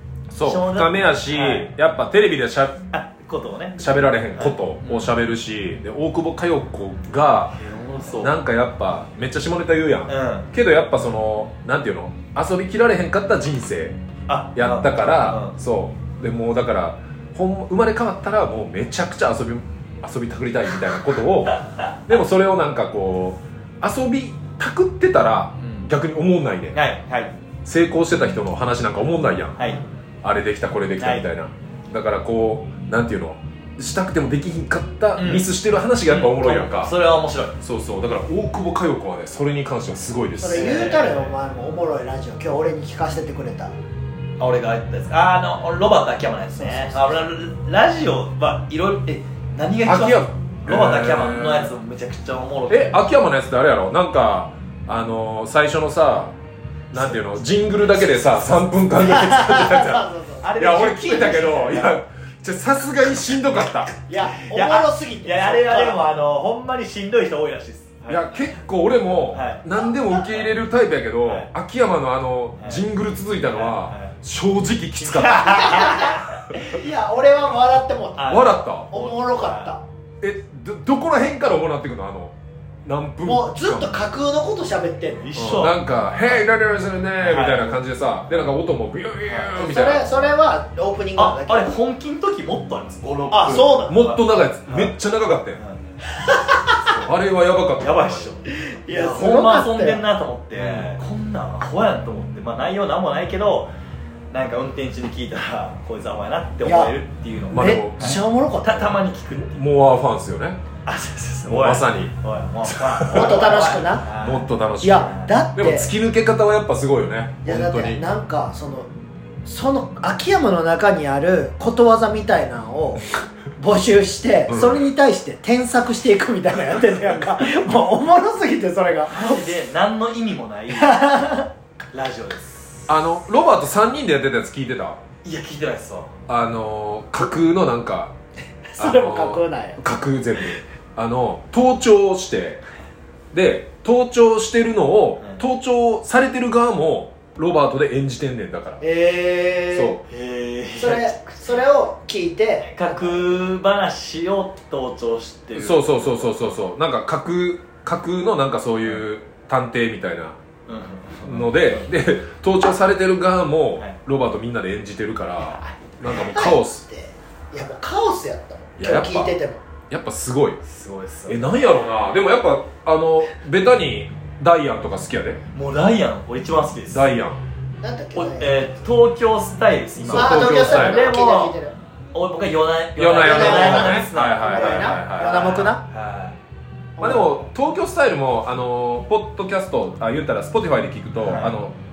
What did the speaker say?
うそう少年深めやし、はいやっぱテレビでしゃあことをね喋られへんことを喋るし、で大久保佳代子がそうなんかやっぱめっちゃ下ネタ言うやん、うんけどやっぱそのなんていうの遊びきられへんかった人生あやったから、うんそうでもうだからほん生まれ変わったらもうめちゃくちゃ遊び遊びたくりたいみたいなこと をでもそれをなんかこう遊びたくってたらうん逆に思んないねはいはい成功してた人の話なんか思んないやんはいあれできたこれできたみたいな、だからこうなんていうのしたくてもできひんかった、うんミスしてる話がやっぱおもろいやんか、うそれは面白いそうそうだから大久保佳代子はねそれに関してはすごいですそれ言うたらよお前もおもろいラジオ今日俺に聞かせてくれたあ俺がやったやつああの俺ロバート秋山のやつねそうそうあララジオはいろいろえ何が一番秋山ロバート秋山のやつもめちゃくちゃおもろくてえ秋山のやつってあれやろなんかあのー、最初のさなんていうのジングルだけで さ3分間だけ使ってたやそうそうそうあつれやんい や俺聞いたけどいいやちょさすがにしんどかった いやおやもろすぎていやあれあれもあのほんまにしんどい人多いらしいですいや結構俺もはい何でも受け入れるタイプやけど、はい秋山のあのはいジングル続いたのはいははい正直きつかったいや俺は笑ってもうたあ笑ったおもろかえどどこら辺からもらってくのあの何った分もうずっと架空のこと喋ってんの一うん緒なんか「Hey 何々するね」みいたいな感じでさでなんか音もビュービューみそたいなれそれはオープニングのあだけあれ本気の時もっとあります56分あそうなのもっと長いやつ、はいめっちゃ長かったよ、うあれはやばかったんやばいっしょいやすほごんまか遊っんたでよんなと思って、こんなんアホやんと思ってまあ内容なんもないけどなんか運転中に聞いたらこいつアホやなって思えるっていうのをまあでもめっちゃおもろかったたたまに聞くっていうモアファンっすよねあそうそうそうおいまさにおいもうもっと楽しくなもっと楽しいいやだっでても突き抜け方はやっぱすごいよねいやだっ本当てになんかそのその秋山の中にあることわざみたいなの を募集して、うんそれに対して添削していくみたいなのやってるやん かもうおもろすぎてそれがマジで何の意味も ないラジオですあのロバート3人でやってたやつ聞いてたいや聞いてないっすわあのー架空のなんかそれも架空なんや架空全部あの盗聴してで盗聴してるのをうん盗聴されてる側もロバートで演じてんねんだから、ええそへえそれそれを聞いて架空話を盗聴してうるそうそうそうそうそうそうなんか架空架空のなんかそういう探偵みたいなうん、のでで盗聴されてる側もはいロバートみんなで演じてるからなんかもうカオスっていやもうカオスやったもんいや今やっ日ぱ聞いててもやっぱすごいすごいっすわえなんやろなでもやっぱあのベタにダイアンとか好きやでもうライアン俺一番好きですダイアンなんだっけおねえー東京スタイルです今そうあー東京スタイル東京スタイル聞いてる聞いてるお僕は夜な夜な夜なのやつなんではいはいはいはいはい夜なもくなはまあでも東京スタイルもあのポッドキャストあ言ったら Spotify で聞くと、はいあの